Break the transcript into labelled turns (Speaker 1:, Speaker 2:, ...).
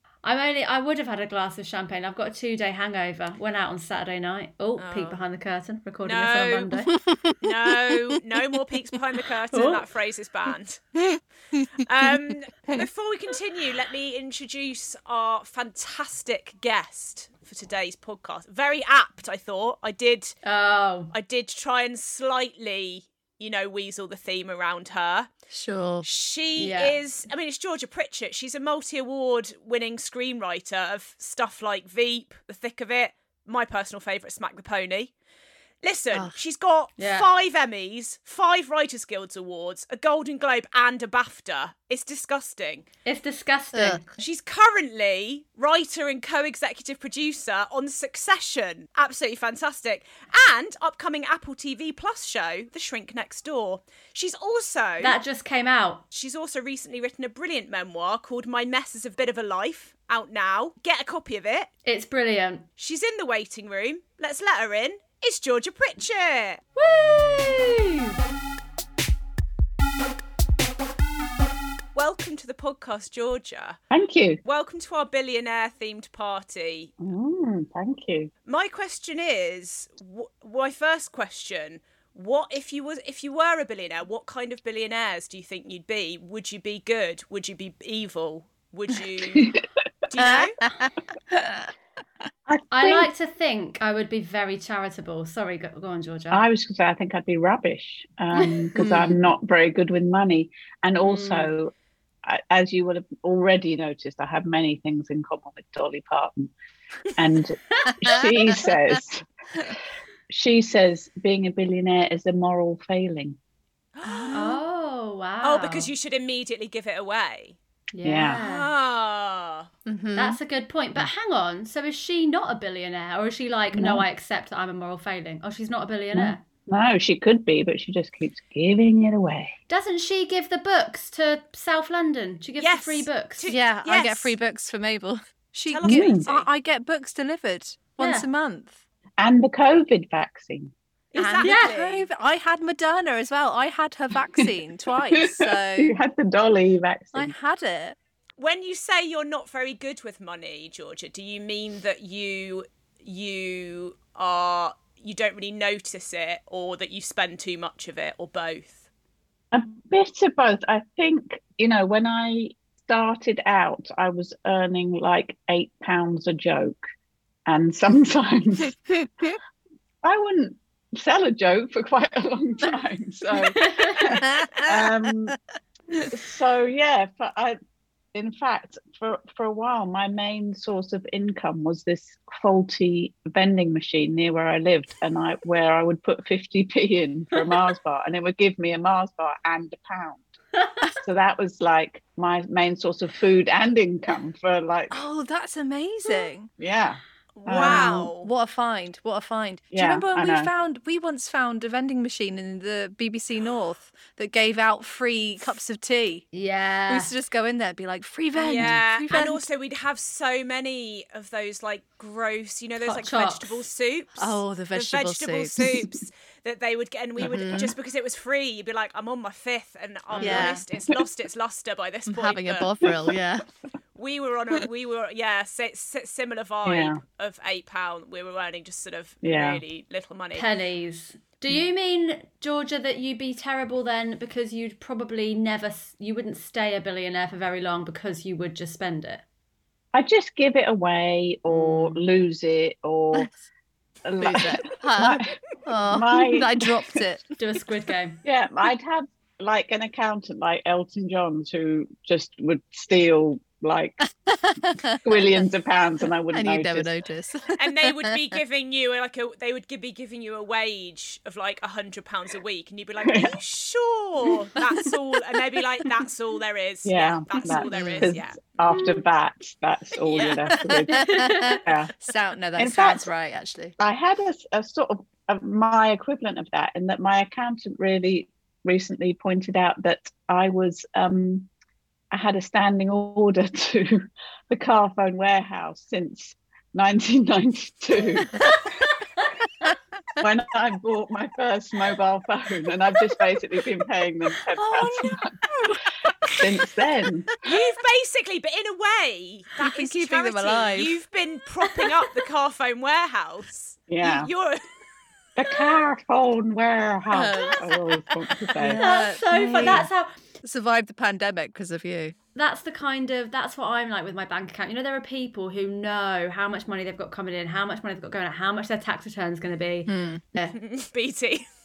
Speaker 1: I'm only. I would have had a glass of champagne. I've got a two day hangover. Went out on Saturday night. Oh, peek behind the curtain. Recording this on
Speaker 2: No.
Speaker 1: Monday.
Speaker 2: No, no more peeks behind the curtain.
Speaker 1: Oh.
Speaker 2: That phrase is banned. Um, before we continue, let me introduce our fantastic guest for today's podcast. Very apt, I thought. I did.
Speaker 1: oh,
Speaker 2: I did try and slightly, you know, weasel the theme around her.
Speaker 3: Sure.
Speaker 2: She
Speaker 1: Yeah.
Speaker 2: is, I mean, it's Georgia Pritchett. She's a multi award winning screenwriter of stuff like Veep, The Thick of It, my personal favourite, Smack the Pony. Listen, she's got
Speaker 1: Yeah.
Speaker 2: five Emmys, five Writers Guilds Awards, a Golden Globe, and a BAFTA. It's disgusting.
Speaker 1: it's disgusting.
Speaker 3: Ugh.
Speaker 2: She's currently writer and co executive producer on Succession. Absolutely fantastic. And upcoming Apple TV Plus show, The Shrink Next Door. She's also.
Speaker 1: That just came out.
Speaker 2: She's also recently written a brilliant memoir called My Mess is a Bit of a Life, out now. Get a copy of it.
Speaker 1: It's brilliant.
Speaker 2: She's in the waiting room. Let's let her in. It's Georgia Pritchett.
Speaker 1: Woo!
Speaker 2: Welcome to the podcast, Georgia.
Speaker 4: Thank you.
Speaker 2: Welcome to our billionaire themed party.
Speaker 4: Mm, thank you.
Speaker 2: My question is wh- my first question what if you was if you were a billionaire what kind of billionaires do you think you'd be would you be good would you be evil would you do you know
Speaker 4: I,
Speaker 1: I
Speaker 4: think-
Speaker 1: like to think I would be very charitable. Sorry, go, go on, Georgia.
Speaker 4: I was going to say I think I'd be rubbish because I'm not very good with money, and also, I, as you would have already noticed, I have many things in common with Dolly Parton, and she says, she says being a billionaire is a moral failing.
Speaker 1: oh wow.
Speaker 2: Oh, because you should immediately give it away.
Speaker 1: Yeah.
Speaker 4: Yeah.
Speaker 2: Ah.
Speaker 3: Mm-hmm. Mm.
Speaker 1: That's a good point. But hang on. So is she not a billionaire, or is she like, no, I accept that I'm a moral failing? Oh, she's not a billionaire.
Speaker 4: No, she could be, but she just keeps giving it away.
Speaker 1: Doesn't she give the books to South London? She gives
Speaker 2: Yes.
Speaker 1: the free books.
Speaker 2: To-
Speaker 3: Yeah, I get
Speaker 2: Yes.
Speaker 3: free books for Mabel. She
Speaker 2: Tell 'em
Speaker 3: get-
Speaker 2: Katie.
Speaker 3: I, I get books delivered once
Speaker 1: Yeah.
Speaker 3: a month.
Speaker 4: And the COVID vaccine.
Speaker 2: Exactly.
Speaker 3: yeah, I had Moderna as well. I had her vaccine twice,
Speaker 4: you
Speaker 3: so
Speaker 4: had the dolly vaccine.
Speaker 3: I had it.
Speaker 2: When you say you're not very good with money, Georgia, do you mean that you you are you don't really notice it or that you spend too much of it or both?
Speaker 4: A bit of both. I think, you know, when I started out, I was earning like eight pounds a joke. And sometimes I wouldn't sell a joke for quite a long time. So, um, so yeah, but I, in fact, for, for a while, my main source of income was this faulty vending machine near where I lived, and I where I would put 50p in for a Mars bar, and it would give me a Mars bar and a pound. so that was like my main source of food and income for like,
Speaker 3: oh, that's amazing!
Speaker 4: yeah.
Speaker 2: Wow.
Speaker 3: What a find! What a find! Do
Speaker 4: Yeah,
Speaker 3: you remember when
Speaker 4: I
Speaker 3: we
Speaker 4: know.
Speaker 3: found we once found a vending machine in the BBC North that gave out free cups of tea? We
Speaker 1: Yeah.
Speaker 3: used to just go in there, and be like, free vend,
Speaker 2: yeah,
Speaker 3: free
Speaker 2: and
Speaker 3: vend.
Speaker 2: also we'd have so many of those like gross, you know, those
Speaker 1: Hot
Speaker 2: like
Speaker 1: chops.
Speaker 2: vegetable soups.
Speaker 3: Oh, the vegetable soups. Mm-hmm.
Speaker 2: soups that they would get, and we would just because it was free, you'd be like, "I'm on my fifth, and I'll be
Speaker 3: Yeah.
Speaker 2: honest, it's lost its luster by this
Speaker 3: I'm
Speaker 2: point.
Speaker 3: having a
Speaker 2: but
Speaker 3: bovril, yeah.
Speaker 2: We were on a, we were, yeah, si- si- similar vibe of eight pound. We were earning just sort of
Speaker 4: Yeah.
Speaker 2: really little money.
Speaker 1: Pennies. Do you mean Georgia that you'd be terrible then because you'd probably never s- you wouldn't stay a billionaire for very long because you would just spend it?
Speaker 4: I just give it away or lose it or
Speaker 3: Mm. Lose it. Huh?
Speaker 4: My-
Speaker 3: Oh,
Speaker 4: my-
Speaker 3: I dropped it.
Speaker 1: Do a squid game.
Speaker 4: Yeah, I'd have like an accountant like Elton John's who just would steal like billions of pounds and I wouldn't
Speaker 3: and you'd never
Speaker 4: notice.
Speaker 3: notice.
Speaker 2: and they would be giving you like a they would gi- be giving you a wage of like a hundred pounds a week and you'd be like are you sure that's all and they'd be like that's all there is
Speaker 4: Yeah,
Speaker 2: that's all there is
Speaker 4: 'cause
Speaker 2: yeah
Speaker 4: After that, that's all you're left with. Yeah.
Speaker 3: Sound no, that
Speaker 4: In
Speaker 3: sounds
Speaker 4: fact-
Speaker 3: right actually.
Speaker 4: I had a, a sort of a, my equivalent of that, in that my accountant really recently pointed out that I was um, I had a standing order to the car phone warehouse since 1992 when I bought my first mobile phone, and I've just basically been paying them ten pounds
Speaker 3: Oh,
Speaker 4: a month since then.
Speaker 2: you've basically but in a way that
Speaker 3: been
Speaker 2: is
Speaker 3: keeping them
Speaker 2: charity.
Speaker 3: alive.
Speaker 2: you've been propping up the car phone warehouse You-
Speaker 4: Yeah,
Speaker 2: you're
Speaker 4: the car phone warehouse. I always want to say.
Speaker 1: That's so fun. That's how
Speaker 3: survived the pandemic because of you.
Speaker 1: that's the kind of that's what I'm like with my bank account. You know, there are people who know how much money they've got coming in, how much money they've got going out, how much their tax return's going to be. Yeah.
Speaker 2: BT